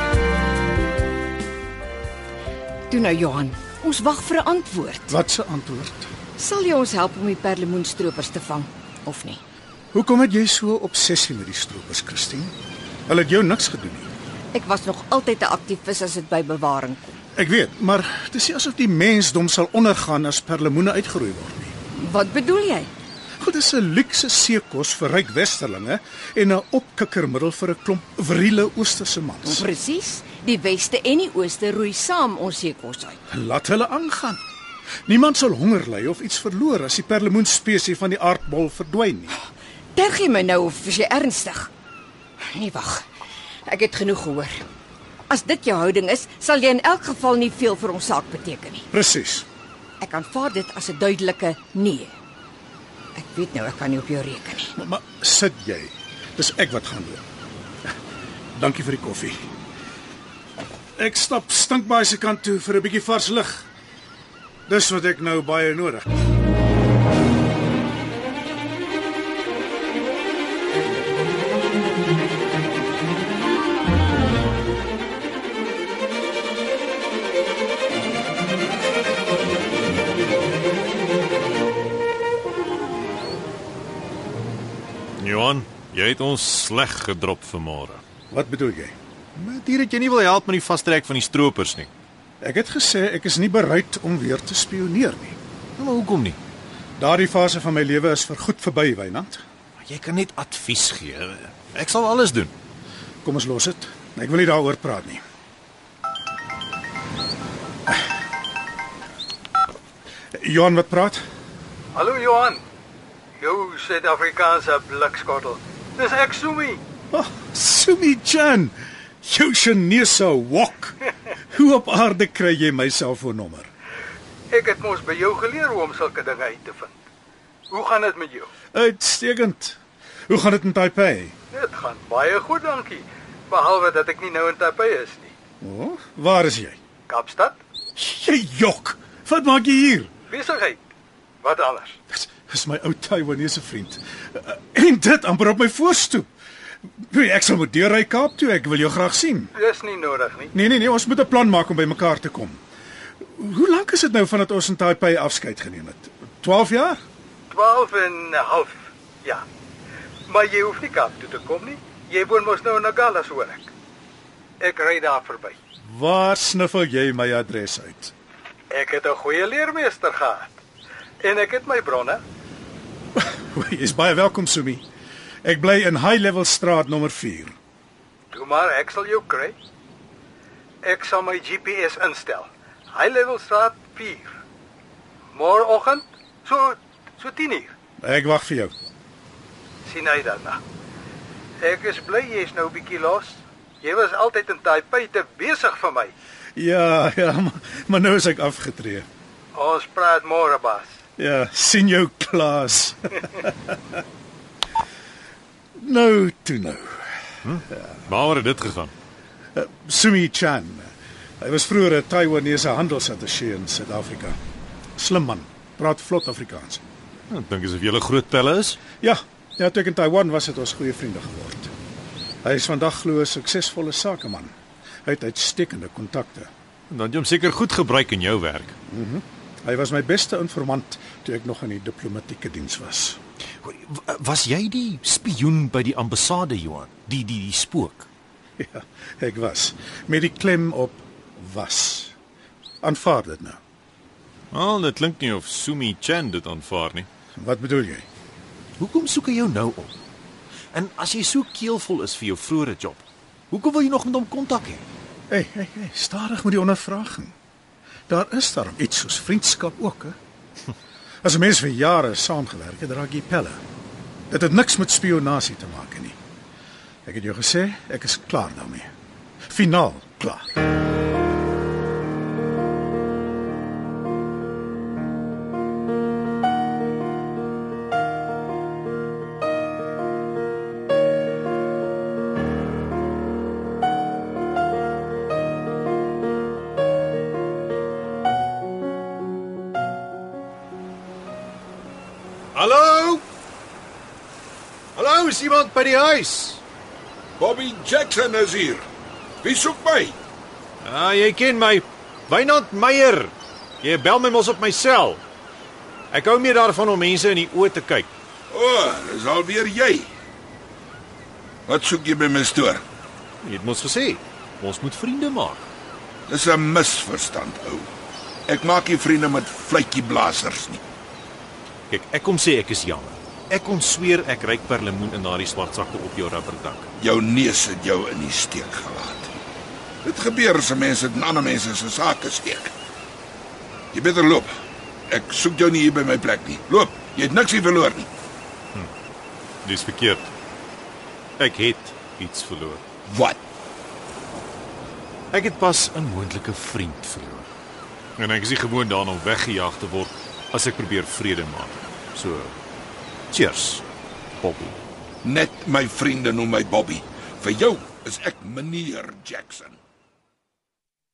Toe nou Johan, ons wag vir 'n antwoord. Wat se antwoord? Sal jy ons help om die perlemoenstroopers te vang of nie? Hoekom het jy so obsessie met die stroopers, Christine? Hulle het jou niks gedoen nie. Ek was nog altyd 'n aktivis as dit by bewaring kom. Ek weet, maar dit is nie asof die mensdom sal ondergaan as perlemoene uitgeroei word nie. Wat bedoel jy? Goed, dis 'n luukse seekos vir ryk westerlinge en 'n opkikkermiddel vir 'n klomp virile oosterse mans. Presies, die weste en die ooste roei saam ons seekos uit. Laat hulle aangaan. Niemand sal honger ly of iets verloor as die perlemoenspesie van die aardbol verdwyn nie. Terg jy my nou of is jy ernstig? Nee, wag. Ek het genoeg gehoor. As dit jou houding is, sal jy in elk geval nie veel vir ons saak beteken nie. Presies. Ek aanvaar dit as 'n duidelike nee. Ek weet nou ek kan nie op jou reken nie. Maar, maar sit jy. Dis ek wat gaan doen. Dankie vir die koffie. Ek stap stinkbaai se kant toe vir 'n bietjie vars lug. Dis wat ek nou baie nodig het. Johan, jy het ons sleg gedrop vanmôre. Wat bedoel jy? Met hier dat jy nie wil help met die vastrek van die stroopers nie. Ek het gesê ek is nie bereid om weer te spioneer nie. Nou, maar hoekom nie? Daardie fase van my lewe is vir goed verby, Wynand. Jy kan net advies gee. Ek sal alles doen. Kom ons los dit. Ek wil nie daaroor praat nie. Johan wat praat? Hallo Johan. Jou Suid-Afrikaanse blikskottel. Dis ek Sumi. Oh, Sumi Chan. Jou Chinese wok. Hoe op aarde kry jy my selfoonnommer? Ek het mos by jou geleer hoe om sulke dinge uit te vind. Hoe gaan dit met jou? Uitstekend. Hoe gaan dit in Taipei? Dit gaan baie goed, dankie. Behalwe dat ek nie nou in Taipei is nie. O, oh, waar is jy? Kaapstad? Jy jok. Wat maak jy hier? Besigheid. Wat anders? Dis dis my ou Taiwanese vriend. Eh, En dit amper op my voorstoep. Wie ek sal moet deurry Kaap toe, ek wil jou graag sien. Dis nie nodig nie. Nee nee nee, ons moet 'n plan maak om by mekaar te kom. Hoe lank is dit nou vandat ons in Taipei afskeid geneem het? 12 jaar? 12 en 'n half. Ja. Maar jy hoef nie Kaap toe te kom nie. Jy woon mos nou in Nagala se hoor ek. Ek ry daar verby. Waar sniffel jy my adres uit? Ek het 'n goeie leermeester gehad. En ek het my bronne. Jy is baie welkom, Sumi. Ek bly in High Level Straat nommer 4. Toe maar, ek sal jou kry. Ek sal my GPS instel. High Level Straat 4. Môreoggend so so 10uur. Ek wag vir jou. Sien uit daarna. Ek is bly jy's nou bietjie los. Jy was altyd in Taipei te besig vir my. Ja, ja, maar, maar nou is ek afgetree. Ons praat môre, baas. Ja, sien jou klas. nou toe nou. Waar het dit gegaan? Sumi Chan. Hy was vroeër 'n Taiwanese handelsattaché in Suid-Afrika. Slim man, praat vlot Afrikaans. Ek dink asof jy 'n groot pelle is. Ja, ja, toe ek in Taiwan was het ons goeie vriende geword. Hy is vandag glo 'n suksesvolle sakeman. Hy het uitstekende kontakte. Dan het jy hom seker goed gebruik in jou werk. Hy was my beste informant toe ek nog in die diplomatieke diens was. Was jy die spioen by die ambassade, Johan? Die die die spook. Ja, ek was met die klem op was. Aanvaar dit nou. Al, dit klink nie of Sumi Chan dit aanvaar nie. Wat bedoel jy? Hoekom soek hy jou nou op? En as jy so keelvol is vir jou vroeëre job, hoekom wil jy nog met hom kontak hê? Hey, hey, hey, stadig met die ondervraging. Daar is daarom iets soos vriendskap ook, hè? As 'n mens vir jare saamgewerk het, raak jy pelle. Dit het niks met spionasie te maak nie. Ek het jou gesê, ek is klaar daarmee. Finaal klaar. Hallo? Hallo, is iemand by die huis? Bobby Jackson is hier. Wie soek my? Ah, jy ken my. Wynand Meyer. Jy bel my mos op my sel. Ek hou meer daarvan om mense in die oë te kyk. O, oh, dis alweer jy. Wat soek jy by my stoor? Jy het mos gesê, ons moet vriende maak. Dis 'n misverstand, ou. Ek maak nie vriende met vletjieblaasers nie. Kyk, ek kom sê ek is jammer. Ek kon sweer ek ryk perlemoen in daardie swart sakte op jou rubberdak. Jou neus het jou in die steek gelaat. Dit gebeur as mense dit in ander mense se sake steek. Jy beter loop. Ek soek jou nie hier by my plek nie. Loop. Jy het niks hier verloor nie. Dis verkeerd. Ek het iets verloor. Wat? Ek het pas 'n moontlike vriend verloor. En ek is nie gewoond daaraan om weggejaag te word as ek probeer vrede maak. So cheers, Bobby. Net my vriende noem my Bobby. Vir jou is ek meneer Jackson.